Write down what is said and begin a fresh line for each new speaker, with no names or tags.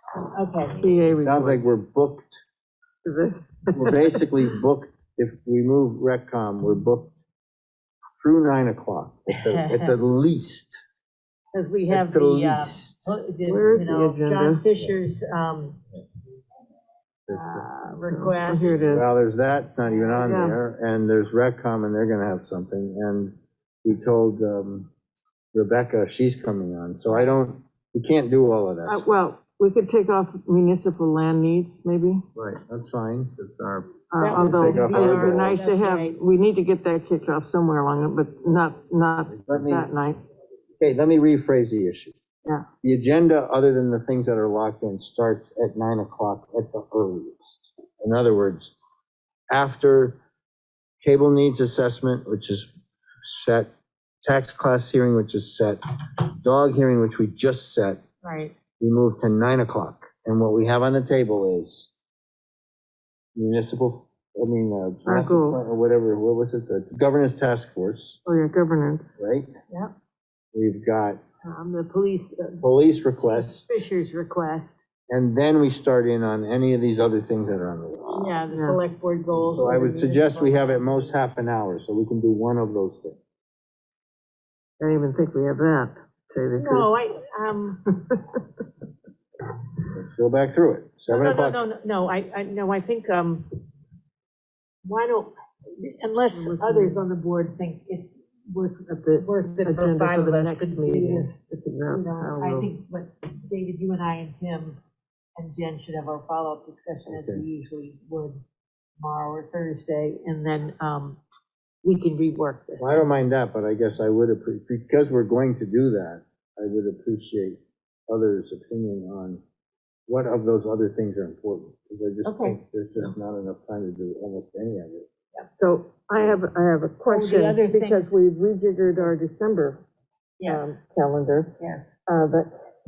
Okay,
CA
Sounds
report.
like we're booked we're basically booked, if we move Reccom, we're booked through nine o'clock, at the, at the least.
because we
At
have
the
the, uh,
least.
well, the,
Where's
you
the
know, John
agenda?
Fisher's, um,
Well,
uh,
Oh,
request.
Here it is.
there's that, not even on
Yeah.
there, and there's Reccom, and they're gonna have something, and we told, um, Rebecca, she's coming on, so I don't, we can't do all of
Uh,
that.
Well, we could take off municipal land needs, maybe,
Right, that's fine, it's our,
Uh,
That would
although
take off
it would
our-
be nice to
That's
have,
right.
we need to get that kicked off somewhere along it, but not, not
let me,
that night.
okay, let me rephrase the issue.
Yeah.
The agenda, other than the things that are locked in, starts at nine o'clock at the earliest. In other words, after cable needs assessment, which is set, tax class hearing, which is set, dog hearing, which we just set,
Right,
we move to nine o'clock. And what we have on the table is municipal, I mean, uh,
Our goal.
or whatever, what was it, the governance task force,
Oh, yeah, governance.
right?
Yep.
We've got
um, the police, uh,
police requests,
Fisher's request,
and then we start in on any of these other things that are on the list.
yeah, the
Yeah.
select board goals.
So I
for
would
the
suggest we
municipal-
have at most half an hour, so we can do one of those things.
I don't even think we have that, to tell you the truth.
No, I, um,
Let's go back through it,
no,
seven
no, no,
o'clock.
no, no, no, I, I, no, I think, um, why don't, unless others on the board think it's worth,
At the
worth it for
agenda
five
for
of
the
us
next
to do
meeting.
this.
It's about
You know, I
how
think what, David, you and I and Tim and Jen should have our follow-up discussion as we
Okay.
usually would tomorrow or Thursday, and then, um, we can rework this.
Well, I don't mind that, but I guess I would appreciate, because we're going to do that, I would appreciate others' opinion on what of those other things are important, because I just
Okay.
think there's just not enough time to do almost any of it.
So I have, I have a
Oh, other
question,
thing-
because we rejiggered our December
Yeah,
um, calendar,
yes.
uh, but